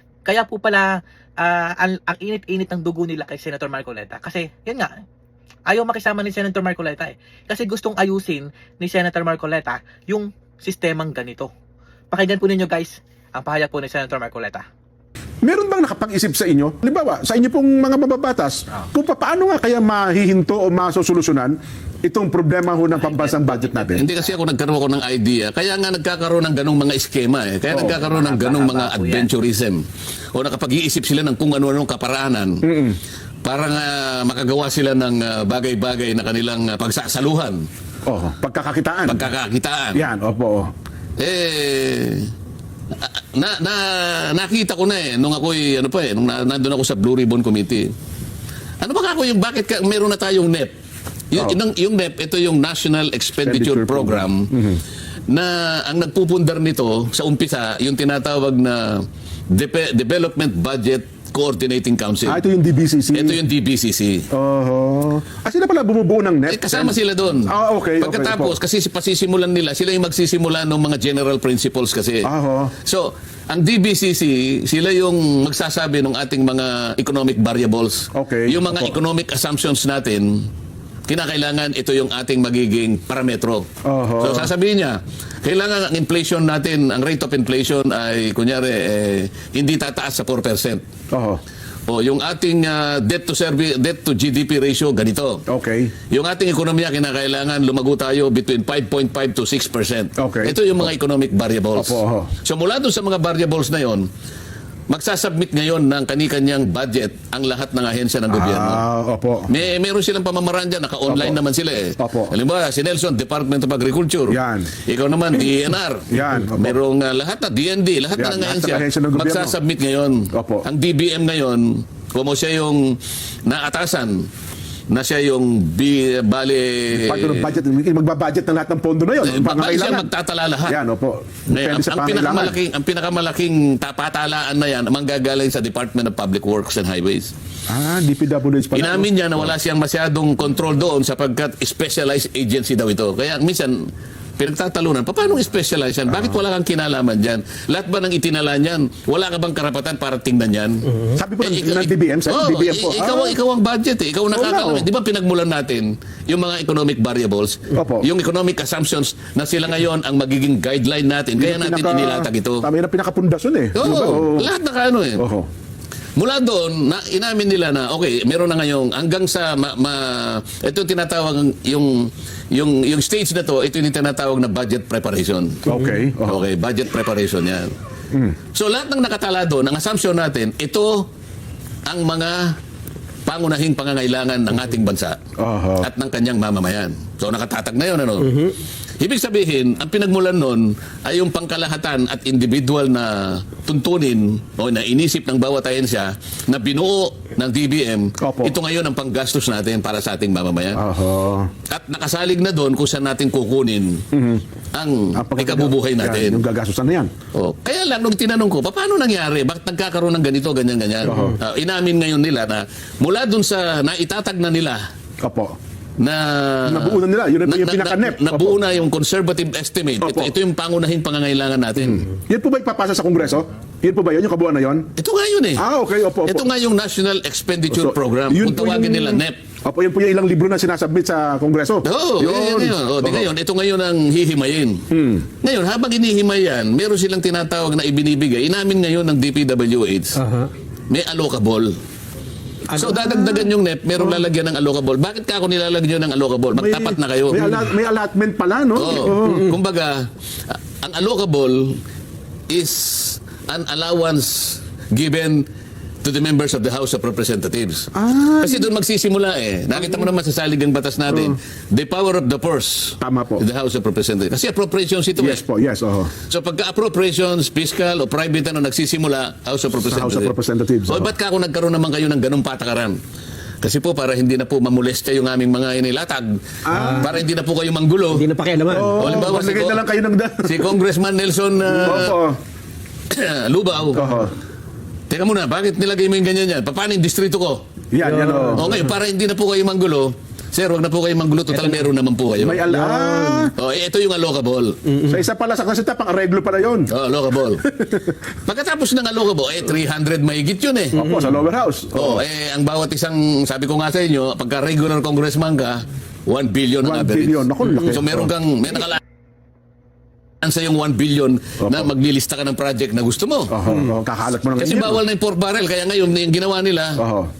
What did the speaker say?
Kaya po pala ah, ang, ang init-init ng dugo nila kay Senator Marcoleta. Kasi, yun nga, ayaw makisama ni Senator Marcoleta eh. Kasi gustong ayusin ni Senator Marcoleta yung sistemang ganito. Pakinggan po ninyo guys ang pahayag po ni Senator Marcoleta. Meron bang nakapag-isip sa inyo? Halimbawa, sa inyo pong mga mababatas, kung paano nga kaya mahihinto o masosolusyonan itong problema ho ng pambansang budget natin? Hindi kasi ako nagkaroon ako ng idea. Kaya nga nagkakaroon ng ganong mga eskema eh. Kaya Oo. nagkakaroon ng ganong mga adventurism. O nakapag-iisip sila ng kung ano-anong kaparaanan. Para nga makagawa sila ng ah, bagay-bagay na kanilang ah, pagsasaluhan, Oh, pagkakakitaan. pagkakakitaan. Yan, opo. Eh, na, na, nakita ko na eh, nung ako'y, ano pa eh, nung na, nandun ako sa Blue Ribbon Committee. Ano ba ako yung, bakit ka, meron na tayong NEP? Yung, Oh. yung, yung NEP, ito yung National Expenditure, Expenditure Program. Program, na ang nagpupundar nito sa umpisa, yung tinatawag na Dep- Development Budget Coordinating Council. Ah, ito yung DBCC. Ito yung DBCC. Oho. Ah, sila pala bumubuo ng net? Eh, kasama sila doon. Ah, okay, okay, Pagkatapos, opo. kasi pasisimulan nila, sila yung magsisimula ng mga general principles kasi. Ah, ho. So, ang DBCC, sila yung magsasabi ng ating mga economic variables. Okay, Yung mga opo. economic assumptions natin, kinakailangan ito yung ating magiging parametro. Oho. So, sasabihin niya, kailangan ang inflation natin, ang rate of inflation ay, kunyari, eh, hindi tataas sa 4%. Oho. O yung ating ah, debt to service debt to GDP ratio ganito. Okay. Yung ating ekonomiya kinakailangan lumago tayo between 5.5 to 6%. Okay. Ito yung mga economic variables. Opo, oho. So mula doon sa mga variables na yon, magsasubmit ngayon ng kani-kanyang budget ang lahat ng ahensya ng gobyerno. Ah, opo. May meron silang pamamaraan naka-online Opo. naman sila eh. Opo. Halimbawa, si Nelson, Department of Agriculture. Yan. Ikaw naman, DENR. Yan, opo. Merong ah, lahat na, DND, lahat Yan, na ng lahat ng ahensya. ahensya ng gobyerno. Magsasubmit ngayon. Opo. Ang DBM ngayon, kung siya yung naatasan, na siya yung bi, bale... Part ng budget, magbabudget ng lahat ng pondo na yun. Eh, bali siya magtatala lahat. Yan, opo. Ngayon, ang, ang pinakamalaking ang pinakamalaking tapatalaan na yan ang manggagaling sa Department of Public Works and Highways. Ah, DPWH pala. Inamin niya na wala siyang masyadong control doon sapagkat specialized agency daw ito. Kaya minsan, pinagtatalunan, "Pa- paano specialized yan? Bakit wala kang kinalaman dyan? Lahat ba ng itinala niyan? Wala ka bang karapatan para tingnan yan? Sabi po ng, Eh, ikaw- ng DBM, sa Oo, DBM po. i- ikaw, Ah, ikaw ang budget eh. Ikaw ang Oo nga, nakakalaman. oh. Di ba pinagmulan natin yung mga economic variables? Opo. Yung economic assumptions na sila ngayon ang magiging guideline natin. Kaya natin pinaka- inilatag ito. Tama yun ang pinakapundasyon eh. Oo, Di ba? Lahat na kaano eh. Oho. Mula doon, na, inamin nila na, okay, meron na ngayong, hanggang sa, ma, ma- ito yung tinatawag, yung, yung, yung stage na to, ito yung tinatawag na budget preparation. Okay. Oho. Okay, budget preparation yan. So lahat ng nakatala doon, ang assumption natin, ito ang mga pangunahing pangangailangan ng ating bansa Oho. at ng kanyang mamamayan. So nakatatag na yun, ano? Ibig sabihin, ang pinagmulan nun ay yung pangkalahatan at individual na tuntunin o na inisip ng bawat ahensya na binuo ng DBM, Opo. ito ngayon ang panggastos natin para sa ating mamamayan. Oho. At nakasalig na doon kung saan natin kukunin ang Ang pagkaka- ikabubuhay Yan, natin. Yung gagastusan na yan. Oh, kaya lang nung tinanong ko, "Pa, paano nangyari? Bakit nagkakaroon ng ganito, ganyan, ganyan? Ah, inamin ngayon nila na mula dun sa naitatag na nila Opo. Na Nabuo na nila. Yun na- yung pinaka-NEP. Na, nabuo na yung conservative estimate. Ito, Opo. ito yung pangunahing pangangailangan natin. Yan po ba ipapasa sa Kongreso? Yan po ba yun? Yung kabuuan na yun? Ito nga yun eh. Ah, okay. Opo, opo. Ito nga yung National Expenditure So, Program. yun Kung po tawagin yung- nila NEP. Opo, yun po yung ilang libro na sinasubmit sa Kongreso. Oo, yun. yun, yun. O, di ngayon, ito ngayon ang hihimayin. Hmm. Ngayon, habang inihimay yan, meron silang tinatawag na ibinibigay. Inamin ngayon ng DPWH, may allocable. So dadagdagan yung NEP, merong lalagyan ng allocable. Bakit ka ako nilalagyan ng allocable? Magtapat na kayo. May, ala- may allotment pala, no? Oo. Kumbaga, ang allocable is an allowance given to the members of the House of Representatives. Ah. Kasi doon magsisimula eh. Nakita mo naman sa saligang batas natin, the power of the purse. Tama po. The House of Representatives. Kasi appropriations ito Yes eh. po, yes. Oh. So pagka appropriations, fiscal o private ano nagsisimula, House of Representatives. House of Representatives, O oo. ba't ka ako nagkaroon naman kayo ng ganung patakaran? Kasi po para hindi na po mamulestya yung aming mga inilatag. Para hindi na po kayo manggulo. Hindi na pakialaman. Oo, O, halimbawa, si magbigay Ko- na lang kayo ng da- si Congressman Nelson uh, Opo. Lubaw. Oho. Teka muna, bakit nilagay mo yung ganyan yan? Pa- Paano yung distrito ko? Yan, yan oh. O ngayon, para hindi na po kayo manggulo, sir, wag na po kayo manggulo, total meron naman po kayo. May ala. O, eh, ito yung allocable. Sa isa pala sa kasita, pang areglo pala yun. Oh, allocable. Pagkatapos ng allocable, eh, 300 mahigit yun eh. Opo, sa lower house. Oh, eh, ang bawat isang, sabi ko nga sa inyo, pagka regular congressman ka, 1 billion ang 1 average. billion. Naku, laki. So meron kang, may nakalaan sa yung 1 billion na maglilista ka ng project na gusto mo. Oho, oh, kakalat mo ng Kasi ganyan. bawal na yung pork barrel, kaya ngayon, yung ginawa nila, Oho.